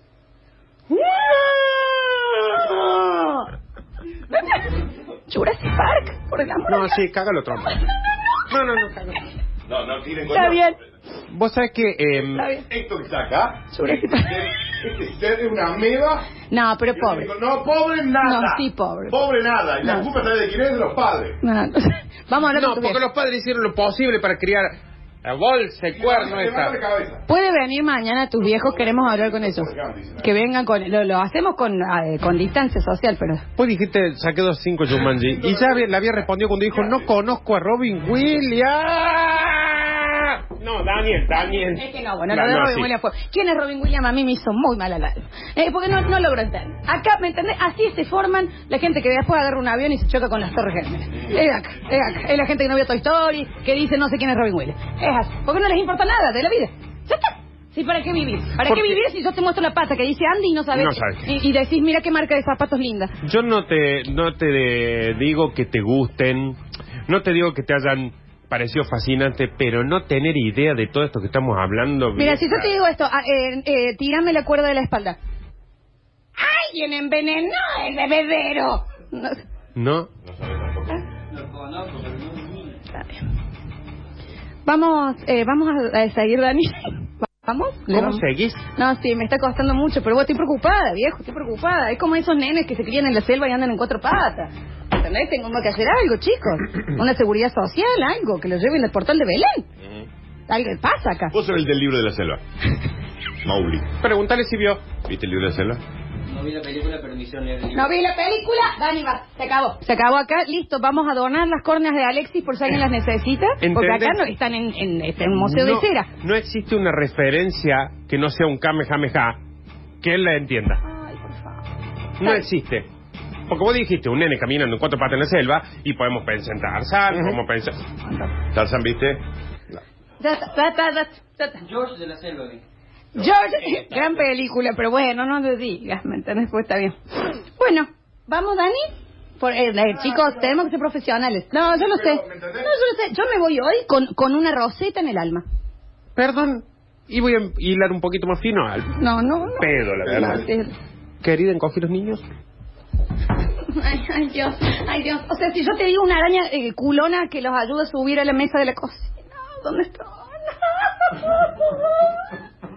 Jurassic Park, por el amor. No, sí, cágalo, trompa. No, no, no, cágalo. No, no tiren con Está bien, Vos sabés que... em, está bien. Esto que está acá, Jurassic Park. este ser es una ameba. No, pero Yo pobre. digo, No, pobre nada. No, sí, pobre. Pobre nada. Y la No. culpa sabe de quién es, de los padres. No, no. Vamos a hablar No, con tu viejo. porque los padres hicieron lo posible para criar a bolsa, cuerno, Levanta la esta. cabeza. Puede venir mañana tus viejos, queremos hablar con ellos. Que vengan con, lo, lo hacemos con, eh, con distancia social, pero Vos dijiste, saqué dos cinco Jumanji. Y ya había- le había respondido cuando dijo, no conozco a Robin Williams. No, Daniel, Daniel. Es que no, bueno, lo Claro, de no, Robin sí. Williams fue. ¿Quién es Robin Williams? A mí me hizo muy mal al alma. Eh, porque no, no logro entender. Acá, ¿me entendés? Así se forman la gente que después agarra un avión y se choca con las Torres Gemelas. Es acá, es acá. Es la gente que no vio Toy Story, que dice no sé quién es Robin Williams. Es así. Porque no les importa nada de la vida. Ya está. Sí, ¿para qué vivir? ¿Para qué Porque- vivir si yo te muestro la pata que dice Andy y no sabes? No sabes. Y, y decís, mira qué marca de zapatos linda. Yo no te, no te digo que te gusten, no te digo que te hayan parecido fascinante, pero no tener idea de todo esto que estamos hablando. Mira, si yo vieja. te digo esto, ah, eh, eh, tírame la cuerda de la espalda. ¡Alguien envenenó el bebedero! No sé. No, Lo conozco, pero no es mío. Está bien. Vamos, eh, vamos a, a seguir, Dani. ¿Vamos? Le ¿cómo vamos. seguís? No, sí, me está costando mucho, pero vos estoy preocupada, viejo, estoy preocupada. Es como esos nenes que se crían en la selva y andan en cuatro patas. ¿Entendés? Tengo que hacer algo, chicos. Una seguridad social, algo, que lo lleven al portal de Belén. Algo pasa acá. Vos sos el del libro de la selva. Mauli. Pregúntale si vio. ¿Viste el libro de la selva? No vi la película, pero me hicieron leer el libro. No vi la película, Dani va, se acabó. Se acabó acá, listo, vamos a donar las córneas de Alexis por si alguien las necesita, porque acá ¿Entendés? no están en, en, este museo no, de cera. No existe una referencia que no sea un kamehameha que él la entienda. Ay, por favor. No existe. Porque vos dijiste, un nene caminando en cuatro patas en la selva y podemos pensar en Tarzán, podemos pensar... Tarzan, ¿viste? Ya está, ya está, ya está, ya está. George de la Selva, vi. George, gran película, pero bueno, no lo digas, ¿me entendés? Pues está bien. Bueno, vamos, Dani. Por, eh, eh, chicos, tenemos que ser profesionales. No, yo lo sé. Ah, No, Pero, ¿me yo entendés? lo sé. Yo me voy hoy con, con una roseta en el alma. Perdón, y voy a hilar un poquito más fino al No, no, no. pedo, la verdad. Pero- Querida, encoge los niños. Ay, ay, Dios, ay, Dios. O sea, si yo te digo una araña eh, culona que los ayude a subir a la mesa de la cocina, ¿dónde está?